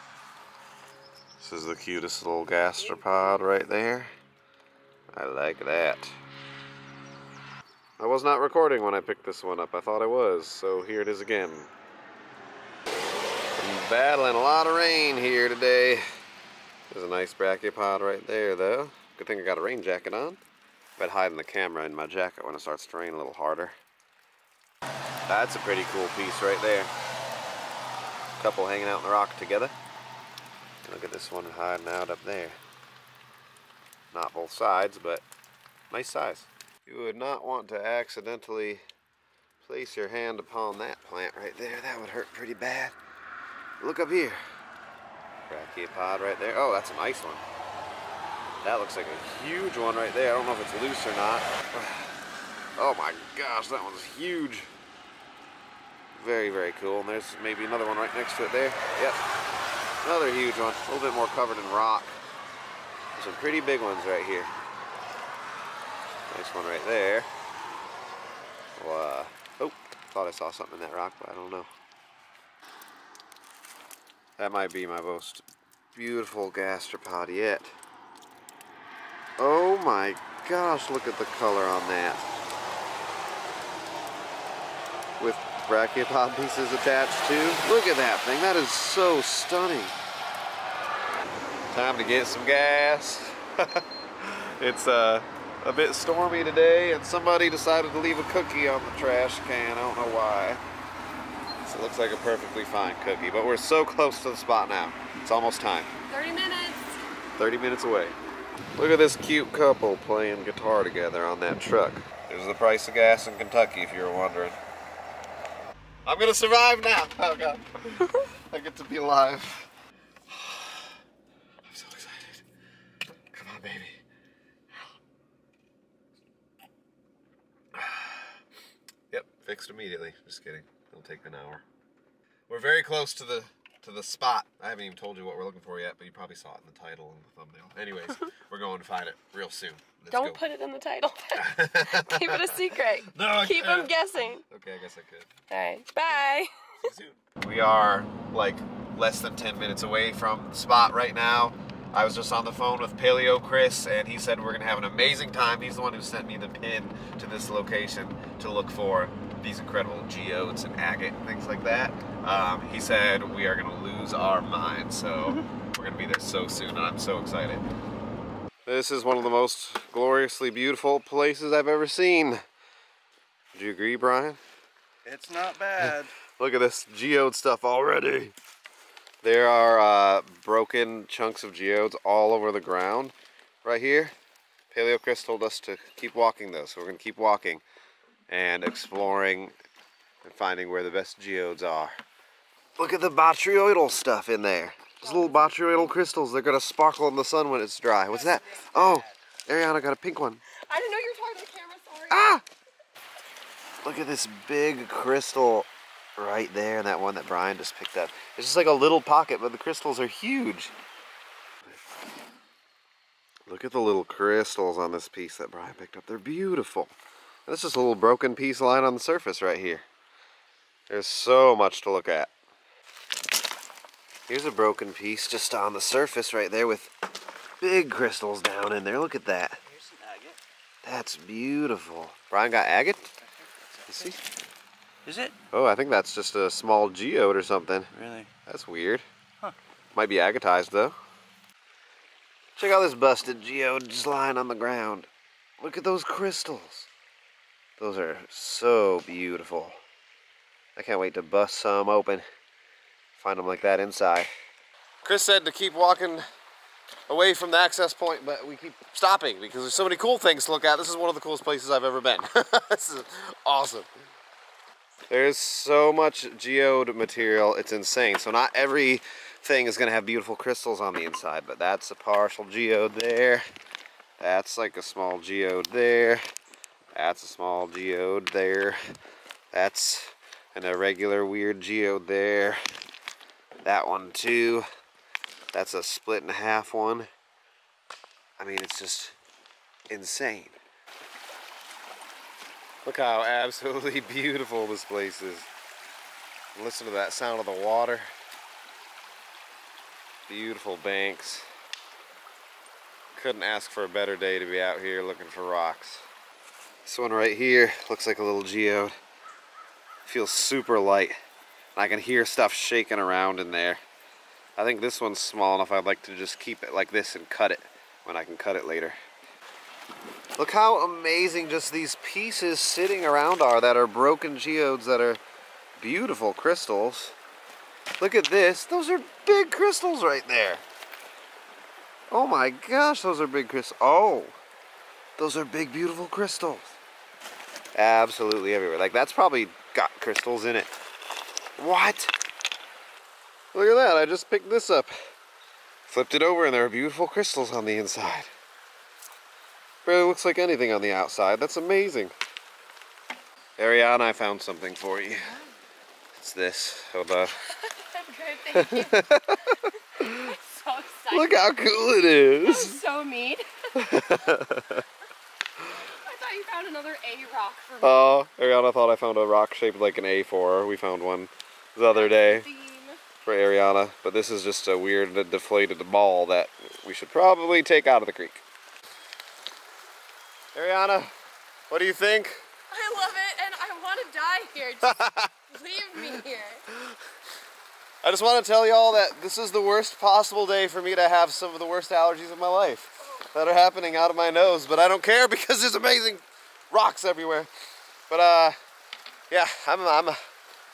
This is the cutest little gastropod right there. I like that. I was not recording when I picked this one up. I thought I was, so here it is again. I'm battling a lot of rain here today. There's a nice brachiopod right there, though. Good thing I got a rain jacket on. I've hiding the camera in my jacket when it starts to rain a little harder. That's a pretty cool piece right there. Couple hanging out in the rock together. Look at this one hiding out up there. Not both sides, but nice size. You would not want to accidentally place your hand upon that plant right there. That would hurt pretty bad. Look up here. Brachiopod right there. Oh, that's a nice one. That looks like a huge one right there. I don't know if it's loose or not. Oh my gosh, that one's huge. Very, very cool. And there's maybe another one right next to it there. Yep. Another huge one. A little bit more covered in rock. Some pretty big ones right here. Nice one right there. Wow. Oh, thought I saw something in that rock, but I don't know. That might be my most beautiful gastropod yet. Oh my gosh, look at the color on that. With brachiopod pieces attached too. Look at that thing, that is so stunning. Time to get some gas. it's uh, a bit stormy today and somebody decided to leave a cookie on the trash can. I don't know why. So it looks like a perfectly fine cookie, but we're so close to the spot now. It's almost time. 30 minutes. 30 minutes away. Look at this cute couple playing guitar together on that truck. There's the price of gas in Kentucky if you were wondering. I'm gonna survive now. Oh god. I get to be alive. I'm so excited. Come on, baby. Yep, fixed immediately. Just kidding. It'll take an hour. We're very close to the to the spot. I haven't even told you what we're looking for yet, but you probably saw it in the title and the thumbnail. Anyways, we're going to find it real soon. Let's Don't go. put it in the title. Keep it a secret. No, Keep them guessing. Okay, I guess I could. All right. Bye. See you soon. We are like less than 10 minutes away from the spot right now. I was just on the phone with Paleo Chris, and he said we're gonna have an amazing time. He's the one who sent me the pin to this location to look for these incredible geodes and agate and things like that. Um, he said we are gonna lose our minds, so we're gonna be there so soon, and I'm so excited. This is one of the most gloriously beautiful places I've ever seen. Do you agree, Brian? It's not bad. Look at this geode stuff already. There are uh, broken chunks of geodes all over the ground right here. Paleo Chris told us to keep walking though, so we're going to keep walking and exploring and finding where the best geodes are. Look at the botryoidal stuff in there. Those little botryoidal crystals, they're going to sparkle in the sun when it's dry. What's that? Oh, Ariana got a pink one. I didn't know you were talking to the camera. Sorry. Ah! Look at this big crystal right there, and that one that Brian just picked up. It's just like a little pocket, but the crystals are huge. Look at the little crystals on this piece that Brian picked up. They're beautiful. And is a little broken piece lying on the surface right here. There's so much to look at. Here's a broken piece just on the surface right there with big crystals down in there. Look at that. Here's some agate. That's beautiful. Brian got agate? You see? Is it? Oh, I think that's just a small geode or something. Really? That's weird. Huh. Might be agatized though. Check out this busted geode just lying on the ground. Look at those crystals. Those are so beautiful. I can't wait to bust some open. Find them like that inside. Chris said to keep walking away from the access point, but we keep stopping because there's so many cool things to look at. This is one of the coolest places I've ever been. this is awesome. There's so much geode material, it's insane. So not everything is gonna have beautiful crystals on the inside, but that's a partial geode there. That's like a small geode there. That's a small geode there. That's an irregular weird geode there. That one too. That's a split and a half one. I mean, it's just insane. Look how absolutely beautiful this place is. Listen to that sound of the water. Beautiful banks. Couldn't ask for a better day to be out here looking for rocks. This one right here looks like a little geode. Feels super light. I can hear stuff shaking around in there. I think this one's small enough I'd like to just keep it like this and cut it when I can cut it later. Look how amazing just these pieces sitting around are that are broken geodes that are beautiful crystals. Look at this. Those are big crystals right there. Oh my gosh, those are big crystals. Oh, those are big, beautiful crystals. Absolutely everywhere. Like that's probably got crystals in it. What? Look at that. I just picked this up. Flipped it over and there are beautiful crystals on the inside. Barely looks like anything on the outside. That's amazing. Ariana, I found something for you. It's this. Hold on. I'm good. Thank you. I'm so excited. Look how cool it is. That is. was so mean. I thought you found another A rock for me. Oh, Ariana thought I found a rock shaped like an A for her. We found one the other day for Ariana, but this is just a weird deflated ball that we should probably take out of the creek. Ariana, what do you think? I love it, and I want to die here. Just leave me here. I just want to tell y'all that this is the worst possible day for me to have some of the worst allergies of my life oh. that are happening out of my nose, but I don't care because it's amazing rocks everywhere. But uh, yeah, I'm I'm a,